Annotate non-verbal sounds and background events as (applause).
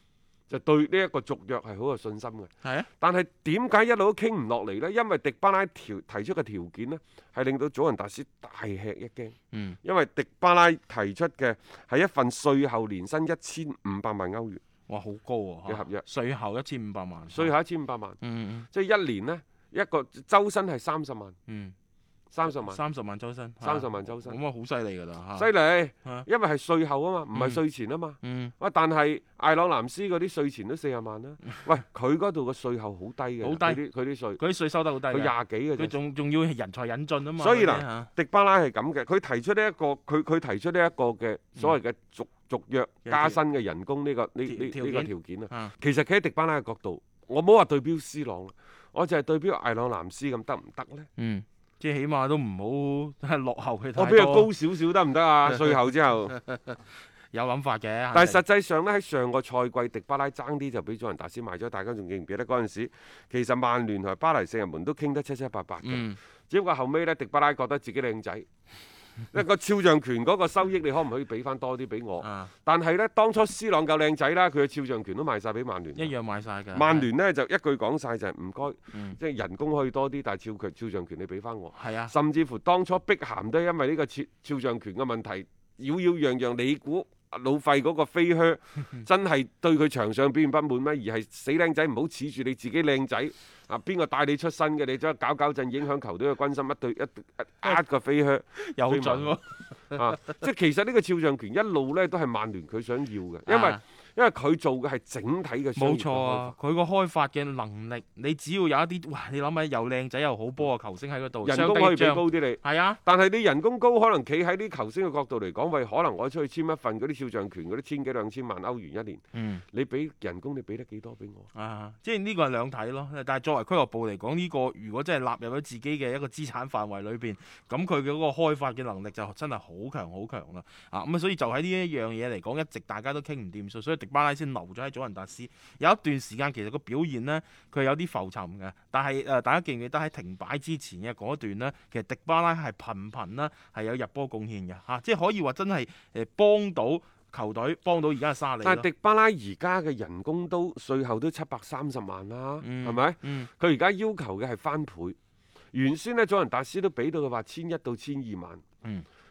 就對呢一個續約係好有信心嘅，係啊但係點解一路都傾唔落嚟呢？因為迪巴拉條提出嘅條件呢，係令到佐仁達斯大吃一驚。嗯因為迪巴拉提出嘅係一份稅後年薪一千五百萬歐元，哇好高喎嘅合約税後一千五百萬稅後一千五百萬。嗯即係一年呢，一個周薪係三十萬，嗯三十嗯萬，三十萬周身30萬周身咁啊好犀利㗎啦犀嚇利啊！因為係稅後啊嘛，唔係嗯稅前啊嘛。嗯哇！但係艾朗南斯嗰啲稅前都四十萬 (laughs) 啦。喂，佢嗰度個稅後好低嘅，好佢低啲佢啲稅，佢啲税收得好低㗎佢廿幾嘅啫。佢仲仲要係人才引進啊嘛所以嗰啲嗱嚇迪巴拉係咁嘅，佢提出呢一個佢佢提出呢一個嘅所謂嘅續續約有加薪嗯條嘅人工呢個呢條呢條呢個件條件啊。啊其實企喺迪巴拉嘅角度，我冇話對標斯朗啦，我就係對標艾朗南斯咁得唔得呢？嗯即係起碼都唔好落後佢我太比佢多高少少得唔得 (laughs) 啊？稅後之後。有諗法嘅但係實肯際上呢，喺上個賽季，迪巴拉爭啲就俾祖雲達斯賣咗，大家仲記唔記得嗰陣時？其實曼聯同埋巴黎聖日門都傾得七七八八嘅，定嗯只不過後尾呢，迪巴拉覺得自己靚仔， (laughs) 一個肖像權嗰個收益，你可唔可以俾翻多啲俾我？啊但係呢，當初斯朗夠靚仔啦，佢嘅肖像權都賣晒俾曼聯。一樣買晒㗎曼聯呢，就一句講晒就係唔該，嗯即係人工可以多啲，但係肖權肖像權你俾翻我。係啊甚至乎當初碧咸都係因為呢個肖肖像權嘅問題，擾擾攘攘。你估老費嗰個飛 (laughs) 靴真係對佢場上表現不滿咩？而係死靚仔唔好恃住你自己靚仔啊！邊個帶你出身嘅？你將搞搞震影響球隊嘅軍心，一對 (laughs) 一呃個飛靴又好準喎啊！即係其實呢個肖像權一路呢都係曼聯佢想要嘅，因為啊因為佢做嘅係整體嘅商業冇嘅錯啊！佢個開發嘅能力，你只要有一啲哇，你諗下又靚仔又好波啊嘅球星喺嗰度，開發，人工可以俾高啲你。係啊，但係你人工高，可能企喺啲球星嘅角度嚟講，喂，可能我出去簽一份嗰啲肖像權嗰啲千幾兩千萬歐元一年，嗯你俾人工你俾得幾多俾我？啊，即係呢個係兩睇咯。但係作為俱樂部嚟講，呢、個如果真係納入咗自己嘅一個資產範圍裏邊，咁佢嘅嗰個開發嘅能力就真係好強好強啦。啊，咁啊，所以就喺呢一樣嘢嚟講，一直大家都傾唔掂數，所以迪巴拉先留咗喺祖雲達斯有一段時間，其實個表現呢，佢有啲浮沉嘅。但係誒、呃大家記唔記得喺停擺之前嘅嗰段呢？其實迪巴拉係頻頻啦係有入波貢獻嘅嚇、啊即係可以話真係誒幫到球隊，幫到而家嘅沙利但咯係迪巴拉而家嘅人工都稅後都七百三十萬啦，嗯係咪、嗯佢而家要求嘅係翻倍，原先呢，祖雲達斯都俾到佢話千一到千二萬。嗯。